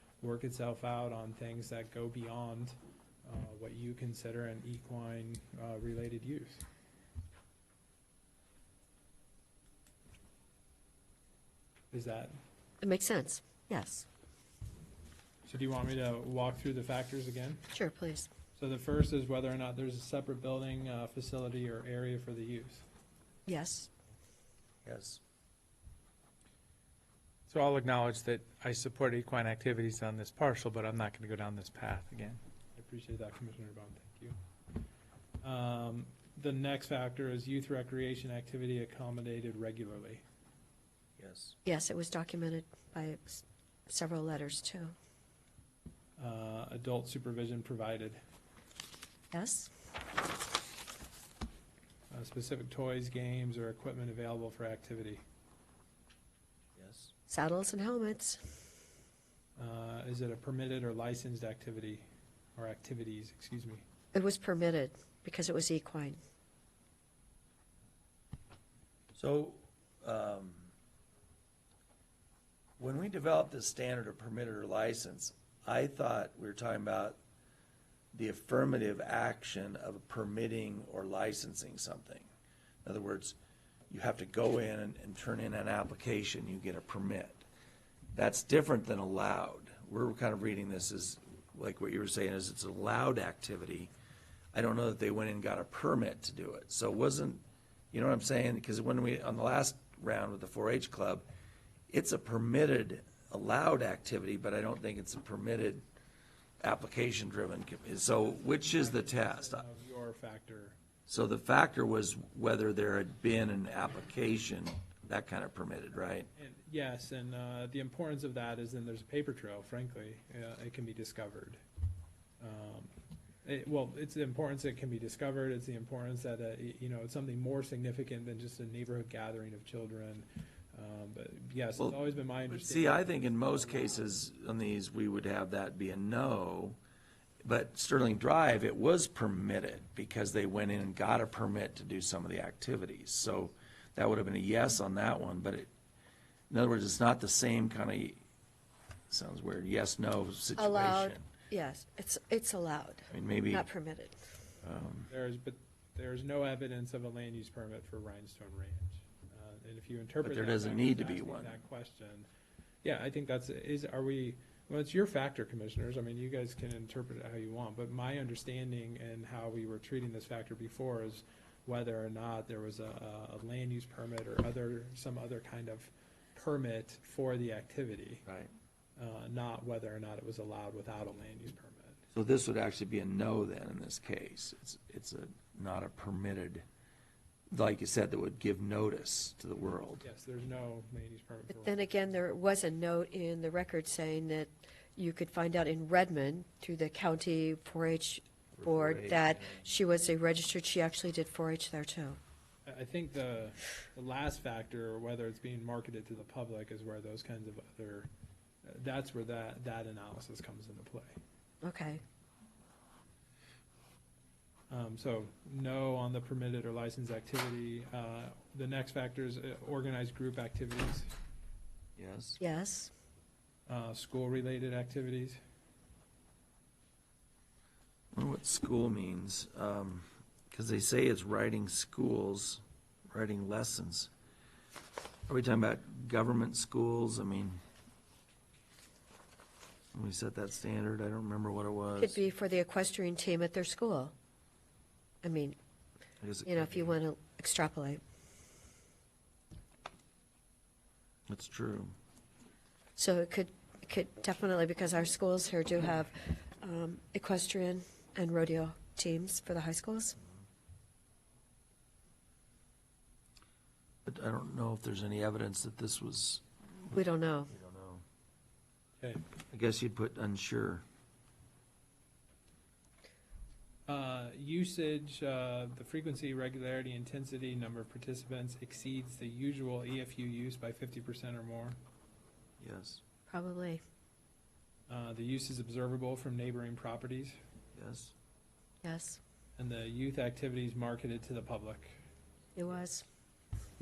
work itself out on things that go beyond uh, what you consider an equine uh, related use. Is that, It makes sense, yes. so do you want me to walk through the factors again? Sure, please. So the first is whether or not there's a separate building, uh, facility, or area for the use. Yes, Yes. So I'll acknowledge that I support equine activities on this parcel, but I'm not going to go down this path again. I appreciate that, Commissioner Bond, thank you. Um, The next factor is youth recreation activity accommodated regularly. Yes. yes, it was documented by s- several letters, too. Uh, Adult supervision provided. Yes, Uh, Specific toys, games, or equipment available for activity. Yes. saddles and helmets, Uh, Is it a permitted or licensed activity, or activities, excuse me? it was permitted because it was equine. So, um, when we developed this standard of permitted or license, I thought we were talking about the affirmative action of permitting or licensing something. In other words, you have to go in and, and turn in an application, you get a permit. That's different than allowed. We're kind of reading this as, like what you were saying, is it's allowed activity. I don't know that they went and got a permit to do it. So it wasn't, you know what I'm saying? Because when we, on the last round with the four H club, it's a permitted, allowed activity, but I don't think it's a permitted, application driven. So which is the test? Of Your factor, So the factor was whether there had been an application, that kind of permitted, right? and yes, and uh, the importance of that is then there's a paper trail, frankly, Uh, it can be discovered. Um, it- Well, it's the importance that it can be discovered, it's the importance that, uh, y- you know, it's something more significant than just a neighborhood gathering of children. Um, But yes, it's Well, always been my But understanding. See, I think in most cases on these, we would have that be a no. But Sterling Drive, it was permitted because they went in and got a permit to do some of the activities. So that would have been a yes on that one, but it, in other words, it's not the same kind of, sounds weird, yes, no situation. Allowed, yes, it's, it's allowed, I mean, maybe. not permitted. There's, but there's no evidence of a land use permit for Rhinestone Ranch. Uh, And if you interpret. there that doesn't backwards, need to be asking one. That question, yeah, I think that's, is, are we, well, it's your factor, commissioners, I mean, you guys can interpret it how you want, but my understanding and how we were treating this factor before is whether or not there was a, a a land use permit or other, some other kind of permit for the activity, Right. uh, not whether or not it was allowed without a land use permit. So this would actually be a no then in this case. It's, it's a, not a permitted, like you said, that would give notice to the world. Yes, there's no land use permit. for But then again, there was a note in the record saying that you could find out in Redmond through the county 4-H board 4-H, that yeah. she was a registered, she actually did 4-H there, too. I- I think the, the last factor, whether it's being marketed to the public, is where those kinds of other, uh, that's where that, that analysis comes into play. Okay, Um, so no on the permitted or licensed activity. Uh, the next factor is uh, organized group activities, Yes? yes, uh, school-related activities. I wonder what school means, um, cause they say it's writing schools, writing lessons. Are we talking about government schools? I mean, when we set that standard, I don't remember what it was. could be for the equestrian team at their school. I mean, I guess it you know, could if you be. want to extrapolate. That's true. So it could, it could definitely, because our schools here do have um, equestrian and rodeo teams for the high schools. But I don't know if there's any evidence that this was, We don't know. I don't know. Okay. I guess you'd put unsure. Uh, usage, uh, the frequency, regularity, intensity, number of participants exceeds the usual EFU use by fifty percent or more. Yes, Probably. Uh, the use is observable from neighboring properties. yes, Yes, And the youth activities marketed to the public. it was.